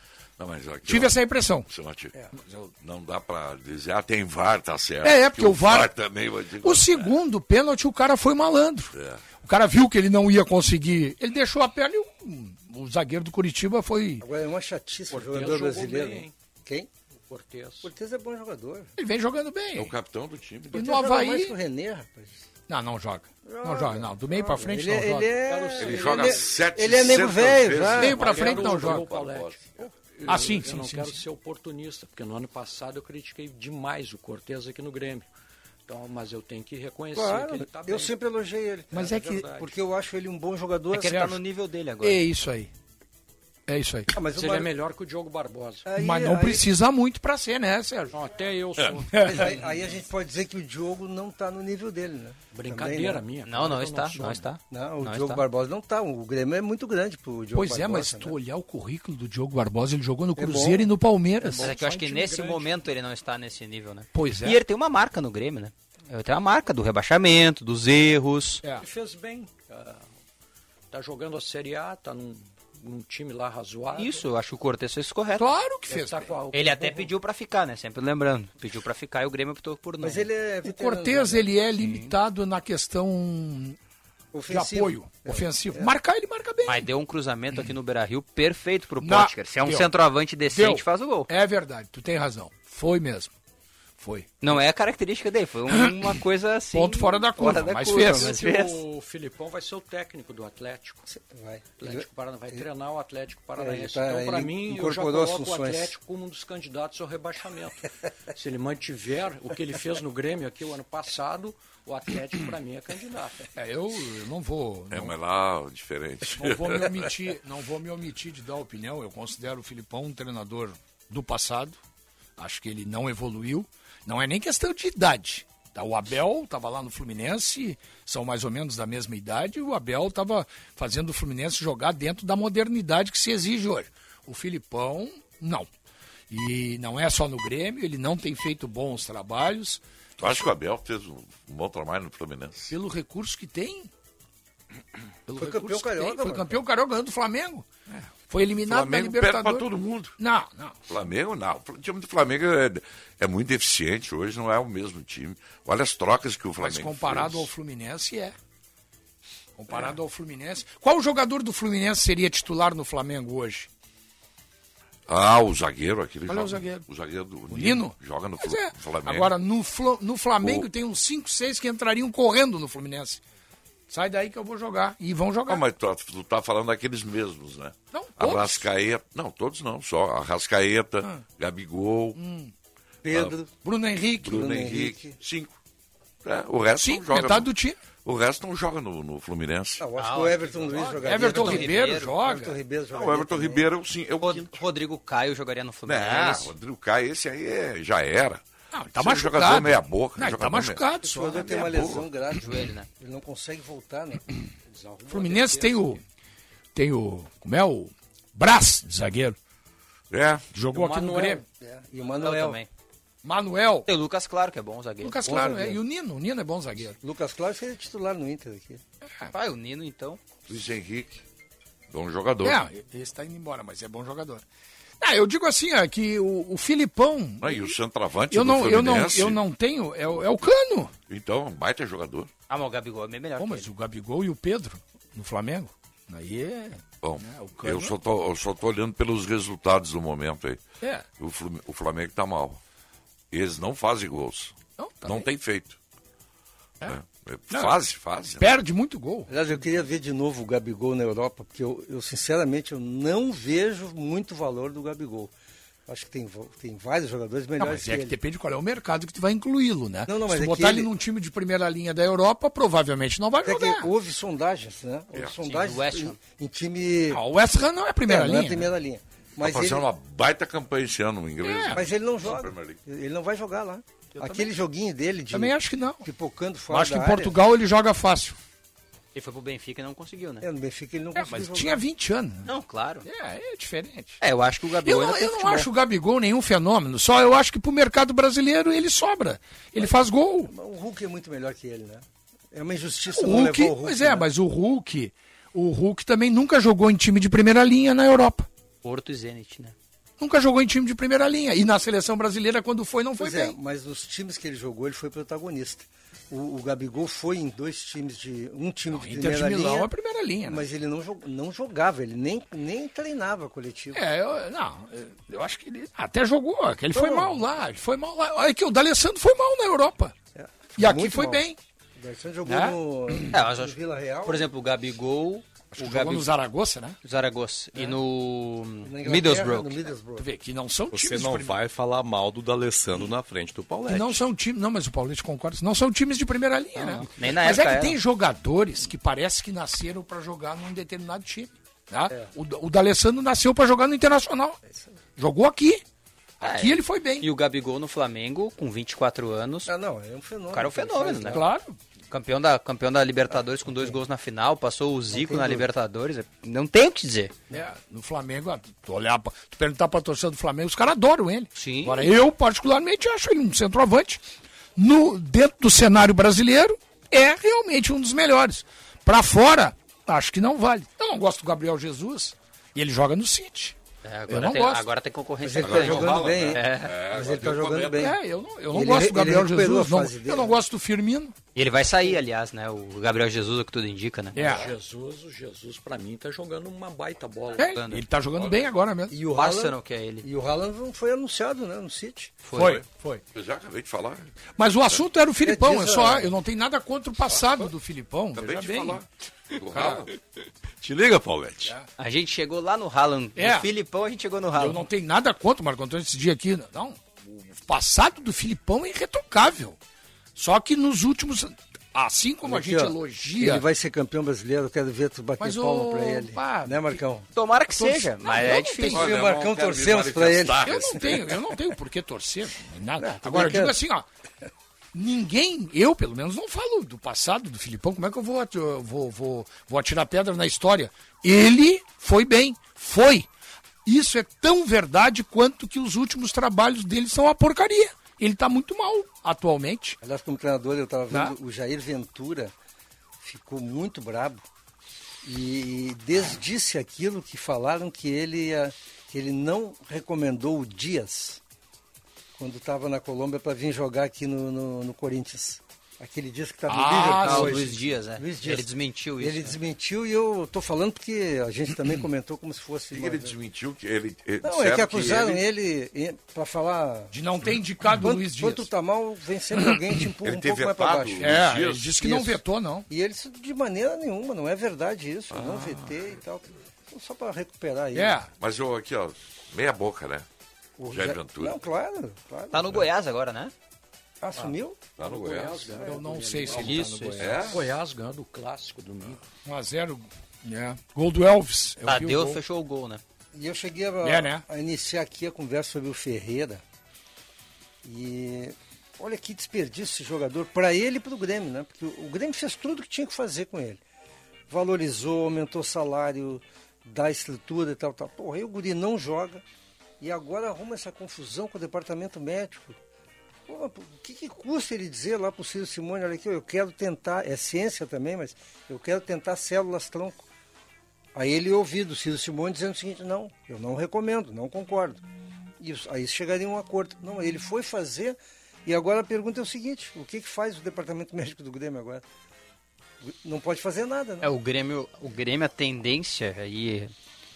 Não, mas aqui, Tive ó, essa impressão. Sinote, É. Não dá pra dizer, ah, tem VAR, tá certo. É, é, porque o VAR também vai dizer. O segundo pênalti, o cara foi malandro. É. O cara viu que ele não ia conseguir. Ele deixou a perna e o, o zagueiro do Curitiba foi. Agora é uma chatice o Cortez jogador jogou brasileiro. bem, hein? Quem? Cortez. Cortez é bom jogador. Ele vem jogando É o bem. capitão do time. E Né? no Joga mais que o Havaí. René, rapaz. Não, não joga. Não joga, não. Do meio pra frente Ele, não é- ele joga. é. Ele joga é- sete Ele é nego velho, vai. Meio pra é frente não joga. Ah, sim, eu sim, não sim, quero sim. ser oportunista, porque no ano passado eu critiquei demais o Cortez aqui no Grêmio. Então, mas eu tenho que reconhecer que Claro, ele tá bem. eu sempre elogiei ele. Mas É é que. verdade. Porque eu acho ele um bom jogador. É que ele tá acha? no nível dele agora. É isso aí. É isso aí. Ah, mas Mas o ele é Mar- melhor que o Diogo Barbosa. aí- é- Mas não aí- precisa muito pra ser, né, Sérgio? Não, até eu É. sou. mas Aí, aí a gente pode dizer que o Diogo não tá no nível dele, né? Brincadeira Também, né? minha. Não, claro não que eu está, sou. não está. Não, o Não Diogo está. Barbosa não tá. O Grêmio é muito grande pro Diogo Pois Barbosa. é, mas se tu né? olhar o currículo do Diogo Barbosa, ele jogou no É bom. Cruzeiro e no Palmeiras. Mas é que eu acho que Só um time nesse grande. momento ele não está nesse nível, né? Pois é. E ele tem uma marca no Grêmio, né? Ele tem uma marca do rebaixamento, dos erros. É. Ele fez bem. ah, Tá jogando a Série A, tá num, num time lá razoável. Isso, eu acho que o Cortez fez correto. Claro que Ele, fez. tá bem. com a- Ele até pediu pra ficar, né? Sempre lembrando. Pediu pra ficar e o Grêmio optou por não. Mas ele é. O veterano, Cortez, né? ele é limitado na questão de Ofensivo. É. apoio ofensivo. Marcar, ele marca bem. Mas deu um cruzamento aqui no Beira-Rio perfeito pro Na- Potker. Se é um deu. centroavante decente, Deu. faz o gol. É verdade, tu tem razão. Foi mesmo. Foi. Não é a característica dele, foi um- uma coisa assim... Ponto fora da curva, mas fez. mas Diz que fez. O Filipão vai ser o técnico do Atlético. Vai. O Atlético Parana vai treinar o Atlético É, ele Paranaense. tá- então, para ele mim, eu já incorporou as coloco o funções. Atlético como um dos candidatos ao rebaixamento. Se ele mantiver o que ele fez no Grêmio aqui o ano passado, o Atlético, para mim, é candidato. É, eu, eu não vou. É, não- mas lá, diferente. Não vou me omitir, não vou me omitir de dar opinião. Eu considero o Filipão um treinador do passado. Acho que ele não evoluiu. Não é nem questão de idade. tá? O Abel estava lá no Fluminense, são mais ou menos da mesma idade. O Abel estava fazendo o Fluminense jogar dentro da modernidade que se exige hoje. O Filipão, não. E não é só no Grêmio, ele não tem feito bons trabalhos. Tu acha que o Abel fez um um bom trabalho no Fluminense? pelo recurso que tem. Pelo Foi recurso campeão que tem. carioca, Foi mano. campeão carioca ganhando do Flamengo. Foi eliminado da É, Flamengo perde pra Libertadores. todo mundo. Não, não. Flamengo não. O time do Flamengo é, é muito eficiente hoje, não é o mesmo time. Olha as trocas que o Mas Flamengo comparado fez. É. ao Fluminense é. Comparado ao Fluminense. Qual jogador do Fluminense seria titular no Flamengo hoje? Ah, o zagueiro, aquele Qual é joga. o zagueiro? O zagueiro do Nino. Nino? Joga no Pois Fla- é. Flamengo. Agora, no, Flo- no Flamengo O- tem uns 5, 6 que entrariam correndo no Fluminense. Sai daí que eu vou jogar. E vão jogar. Ah, mas tu, tu tá falando daqueles mesmos, né? Não, todos. Ah. Arrascaeta. Não, todos não, só. Arrascaeta, Gabigol, Hum. Pedro, Bruno Henrique. Bruno, Bruno Henrique. Henrique. Cinco. É, o resto Sim, não joga. metade no- do time. O resto não joga no, no Fluminense. Ah, eu acho que o Everton Luiz jogaria. Everton, Ribeiro, Ribeiro, joga. Everton Ribeiro Não, jogaria. o Everton também. Ribeiro é o sim. É o Rod- quinto. Rodrigo Caio jogaria no Não, Fluminense. Rodrigo Caio, esse aí é- já era. Não, ele tá Esse é um machucado. jogador meia boca. Não, ele tá é jogador meia- machucado Esse só. jogador tem minha uma lesão boca. grave. Joelho, né? Ele não consegue voltar, né? O Fluminense tem o. Tem o. Como é o. Brás, de zagueiro. É. que Jogou aqui no Manuel. Grêmio. É, E o Eu Manuel. também. Manuel. Tem o Lucas Claro, que é bom zagueiro. Lucas bom Claro, é. zagueiro. E o Nino. O Nino é bom zagueiro. Lucas Claro seria é titular no Inter aqui. Vai, o Nino, então. Luiz Henrique. Bom jogador. É, esse tá indo embora, mas é bom jogador. Ah, eu digo assim, ó, que o, o Filipão. Ah, e o centroavante Eu do não, eu, não, Fluminense. eu não tenho. É, o- é o Cano. Então, um baita jogador. Ah, mas o Gabigol é bem melhor. Pô, que mas o Gabigol e o Pedro no Flamengo. Aí é. Bom, É, o Cano- eu só, tô, eu só tô olhando pelos resultados do momento aí. É. O, Flu- o Flamengo tá mal. Eles não fazem gols. Não, tá não bem. tem feito. É. É, Não. Fase, fase. né? Perde muito gol. Aliás, eu queria ver de novo o Gabigol na Europa, porque eu, eu, sinceramente eu não vejo muito valor do Gabigol. Acho que tem, vo- tem vários jogadores Não, melhores mas é que que, ele. depende qual é o mercado que tu vai incluí-lo, né? Não, não, mas Se é botar que ele ele- num time de primeira linha da Europa, provavelmente não vai É, Até jogar. que houve sondagens, né? Houve sondagens Sim, do West Ham. em, em time. Ah, o West Ham não é a primeira é, não é linha. a primeira linha. Mas tá ele, fazendo uma baita campanha esse ano, o inglês. É. né? mas ele não Premier joga. League. Ele não vai jogar lá. Aquele joguinho dele de Também acho que não. pipocando Eu fora acho que da em área, Portugal ele joga fácil. Ele foi pro Benfica e não conseguiu, né? É, no Benfica ele não É, conseguiu mas jogar. tinha 20 anos. né? Não, claro. É, é diferente. É, eu acho que o Gabigol Eu não, ainda tem eu não futebol. acho o Gabigol nenhum fenômeno, só eu acho que pro mercado brasileiro ele sobra. Ele faz gol. O Hulk é muito melhor que ele, né? É uma injustiça O não Hulk, levar o Hulk. pois é, né? mas o Hulk, o Hulk também nunca jogou em time de primeira linha na Europa. Porto e Zenit, né? Nunca jogou em time de primeira linha. E na seleção brasileira, quando foi, não foi Pois é, bem. mas nos times que ele jogou, ele foi protagonista. O, o Gabigol foi em dois times de. Um time de Inter primeira de Milão linha, é a primeira linha. né? mas ele não, jo- não jogava, ele nem, nem treinava coletivo. É, eu, não, eu acho que ele até jogou, é que ele foi Não. mal lá, ele foi mal lá. Olha que o D'Alessandro foi mal na Europa. É, E aqui muito foi mal. bem. O D'Alessandro jogou Né? no, É, mas no eu acho- Vila Real. Por exemplo, o Gabigol, o Jogou Gabi... no Zaragoza, né? Zaragoza e no na Inglaterra, Middlesbrough. no Middlesbrough. Tu vê que não são Você times não de vai falar mal do D'Alessandro na frente do primeira- Paulete. que não são times, não, mas o Paulete concorda, não são times de primeira linha, né? nem na mas época é que era. tem jogadores que parece que nasceram pra jogar num determinado time, tá? É. O, é o D'Alessandro nasceu pra jogar no Internacional. Jogou aqui. Aqui ele foi bem. É. E o Gabigol no Flamengo, com 24 anos, Ah, não, é um fenômeno. O cara é um fenômeno, né? Claro. campeão da, campeão da Libertadores com dois É. gols na final, passou o Zico na Libertadores, é- não tem o que dizer. É, no Flamengo, ah, tu, olhar, pra- tu perguntar pra torcida do Flamengo, os caras adoram ele. Sim. Agora, eu, particularmente, acho ele um centroavante. No, dentro do cenário brasileiro, é realmente um dos melhores. Pra fora, acho que não vale. Eu não gosto do Gabriel Jesus e ele joga no City. É, Eu agora, não tem, gosto. agora tem Mas concorrência. ele tá grande. jogando bem, hein? É. Mas ele tá jogando bem. É, eu não, eu não Ele gosto re- do Gabriel ele recuperou Jesus. a não- fase dele, eu não né? gosto do Firmino. E ele vai sair, aliás, né? O Gabriel Jesus, é o que tudo indica, né? Jesus, o Jesus pra mim tá jogando uma baita bola. É, ele tá jogando bem agora mesmo. E o O Arsenal, Haaland, que é ele. e o Haaland não foi anunciado, né, no City. Foi, foi. Eu já acabei de falar. Mas o assunto era o Filipão, é disso, só, é. eu não tenho nada contra o passado do Filipão. Acabei veja de bem. falar. Do Haaland. Te liga, Paulete. A gente chegou lá no Haaland. É. O Filipão, a gente chegou no Eu Haaland. não tenho nada contra o Marco Antônio esse dia aqui. né? Não. O passado do Filipão é irretocável. Só que nos últimos. Assim como a Aqui, gente ó, elogia. Ele vai ser campeão brasileiro, eu quero ver tu bater Mas, palma ô, pra ele. pá, né, Marcão? Tomara que Não, seja, não, mas eu é não difícil. tenho- Eu e o Olha, Marcão eu quero me torcemos pra ele. manifestar. Eu não tenho, eu não tenho por que torcer, nem nada. Não, Agora, eu porque- digo assim, ó. Ninguém, eu pelo menos, não falo do passado do Filipão. Como é que eu vou, ati- eu vou, vou, vou atirar pedra na história? Ele foi bem, foi. Isso é tão verdade quanto que os últimos trabalhos dele são uma porcaria. Ele tá muito mal atualmente. Aliás, como treinador, eu estava vendo Tá. o Jair Ventura ficou muito brabo e desdisse aquilo que falaram que ele, ah, que ele não recomendou o Dias quando estava na Colômbia para vir jogar aqui no, no, no Corinthians. Aquele disco que tá no Ah, Liverpool o hoje. Luiz Dias, né? Luiz Ele desmentiu isso, Ele né? desmentiu e eu tô falando porque a gente também comentou como se fosse. E uma- ele desmentiu que ele. ele é. Não, é disseram que acusaram ele. ele, para falar. De não ter indicado o Quando, Luiz Dias. quando tu tá mal, vem sempre alguém te empurra Ele um ter pouco mais para vetado. baixo. É, Dias. ele disse que não Isso. vetou, não. E eles, de maneira nenhuma, não é verdade isso. Ah. Não vetei e tal. Então, Só para recuperar aí. É. Mas eu aqui, ó, meia boca, né? O Jair Ja- Ventura. Não, claro, claro. Ah, Tá no Goiás agora, né? Assumiu? Lá Tá no Goiás. né? É? Eu não sei se ele Isso, tá no isso. Goiás. É? Goiás ganhando o clássico domingo. 1x0. É. Gol do Elvis. Eu vi o Tadeu gol. fechou o gol, né? E eu cheguei a, É, né? a iniciar aqui a conversa sobre o Ferreira. E olha que desperdício esse jogador para ele e para o Grêmio, né? Porque o o Grêmio fez tudo o que tinha que fazer com ele. Valorizou, aumentou o salário, dá estrutura e tal, tal. Porra, aí o Guri não joga. E agora arruma essa confusão com o departamento médico. Pô, pô, o que, que custa ele dizer lá pro Ciro Simone, olha aqui, eu quero tentar, é ciência também, mas eu quero tentar células-tronco. Aí ele ouviu do Ciro Simone dizendo o seguinte, não, eu não recomendo, não concordo. Isso, aí chegaria um acordo. Não, ele foi fazer, e agora a pergunta é o seguinte, o que, que faz o Departamento Médico do Grêmio agora? Não pode fazer nada, né? É, o Grêmio, o Grêmio, a tendência aí é